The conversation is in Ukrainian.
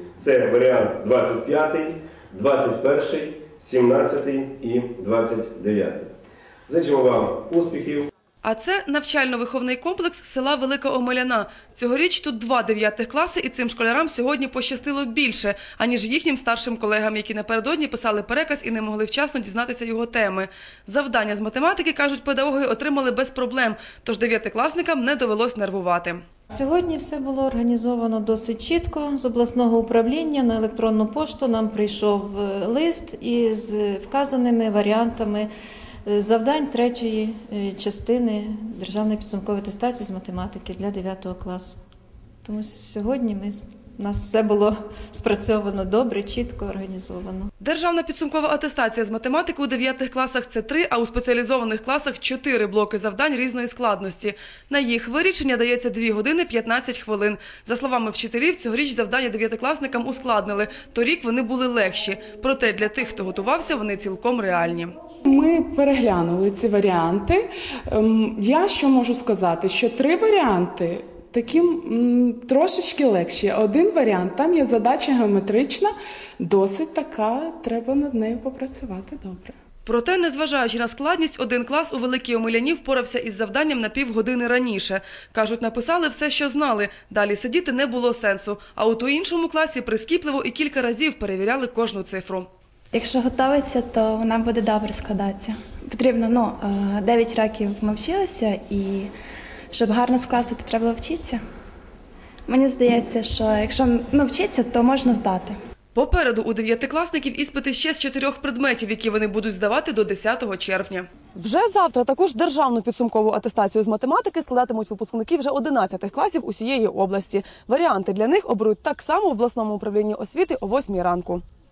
Це варіант 25, 21, 17 і 29. Зичимо вам успіхів. А це навчально-виховний комплекс села Велика Омеляна. Цьогоріч тут два дев'ятих класи, і цим школярам сьогодні пощастило більше, аніж їхнім старшим колегам, які напередодні писали переказ і не могли вчасно дізнатися його теми. Завдання з математики, кажуть педагоги, отримали без проблем, тож дев'ятикласникам не довелось нервувати. Сьогодні все було організовано досить чітко. З обласного управління на електронну пошту нам прийшов е, лист із вказаними варіантами завдань третьої е, частини державної підсумкової атестації з математики для 9 класу. Тому сьогодні ми, у нас все було спрацьовано добре, чітко організовано. Державна підсумкова атестація з математики у дев'ятих класах це три, а у спеціалізованих класах чотири блоки завдань різної складності. На їх вирішення дається 2 години 15 хвилин. За словами вчителів, цьогоріч завдання дев'ятикласникам ускладнили. Торік вони були легші. Проте для тих, хто готувався, вони цілком реальні. Ми переглянули ці варіанти. Ем, Я що можу сказати, що три варіанти такі м, трошечки легші. Один варіант там є задача геометрична, досить така, треба над нею попрацювати добре. Проте, незважаючи на складність, один клас у Великій Омеляні впорався із завданням на півгодини раніше. Кажуть, написали все, що знали. Далі сидіти не було сенсу. А от у іншому класі прискіпливо і кілька разів перевіряли кожну цифру. Якщо готуватися, то вона буде добре складатися. Потрібно ну, е, 9 років ми вчилися, і щоб гарно скласти, то треба вчитися. Мені здається, що якщо ну, вчитися, то можна здати. Попереду у дев'ятикласників іспити ще з чотирьох предметів, які вони будуть здавати до 10 червня. Вже завтра також державну підсумкову атестацію з математики складатимуть випускники вже 11 класів усієї області. Варіанти для них оберуть так само в обласному управлінні освіти о 8 ранку.